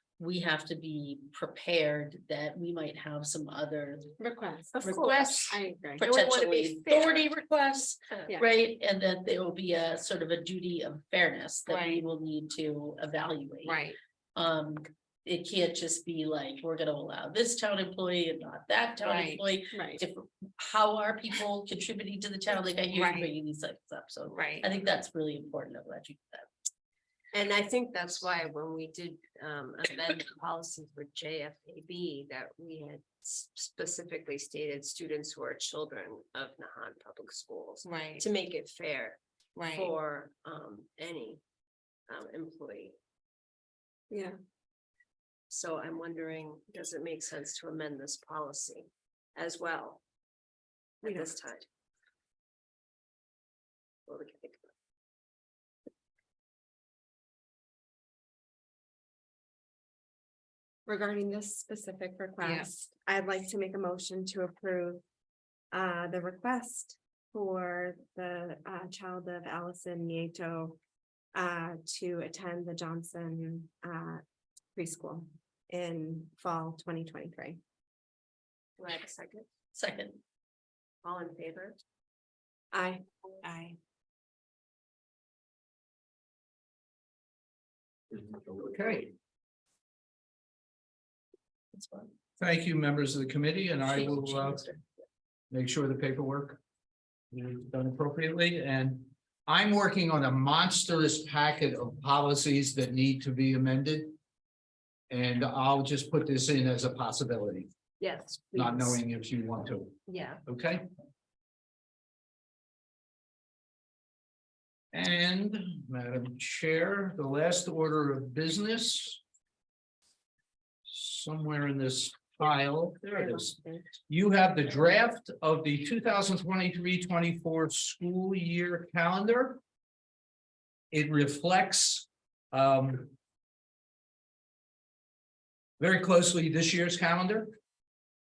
We have to be prepared that we might have some other Request. Of requests course, I agree. we wanna potentially be fair. authority requests, Yeah. right? And that there will be a sort of a duty of fairness that we Right. will need to evaluate. Right, Um, it can't just be like, we're gonna allow this town employee and not that town Right. employee. Right. Different, how are people contributing to the town? Like I hear you Right. bringing these things up, so right. I think that's really important. I'm glad you did that. And I think that's why when we did um amend the policy for JFAB, that we had s- specifically stated students who are children of Nahan Public Schools. Right, To make it fair right. for um any um employee. Yeah. So I'm wondering, does it make sense to amend this policy as well? At this time? Well, we can think about regarding this specific request, I'd like to make a motion to approve uh, the request for the uh, child of Allison Nieto uh, to attend the Johnson uh, preschool in fall twenty twenty-three. it. Do I have a second? Second, All in favor? I, I, Okay. Thank you, members of the committee, and I Thank you, will uh, Chancellor. make sure the paperwork is done appropriately, and I'm working on a monstrous packet of policies that need to be amended. And I'll just put this in as a possibility, Yes. not please. knowing if you want to, Yeah, okay? And Madam Chair, the last order of business somewhere in this file, there it is. You have the draft of the 2023-24 school year calendar. It reflects um, very closely this year's calendar.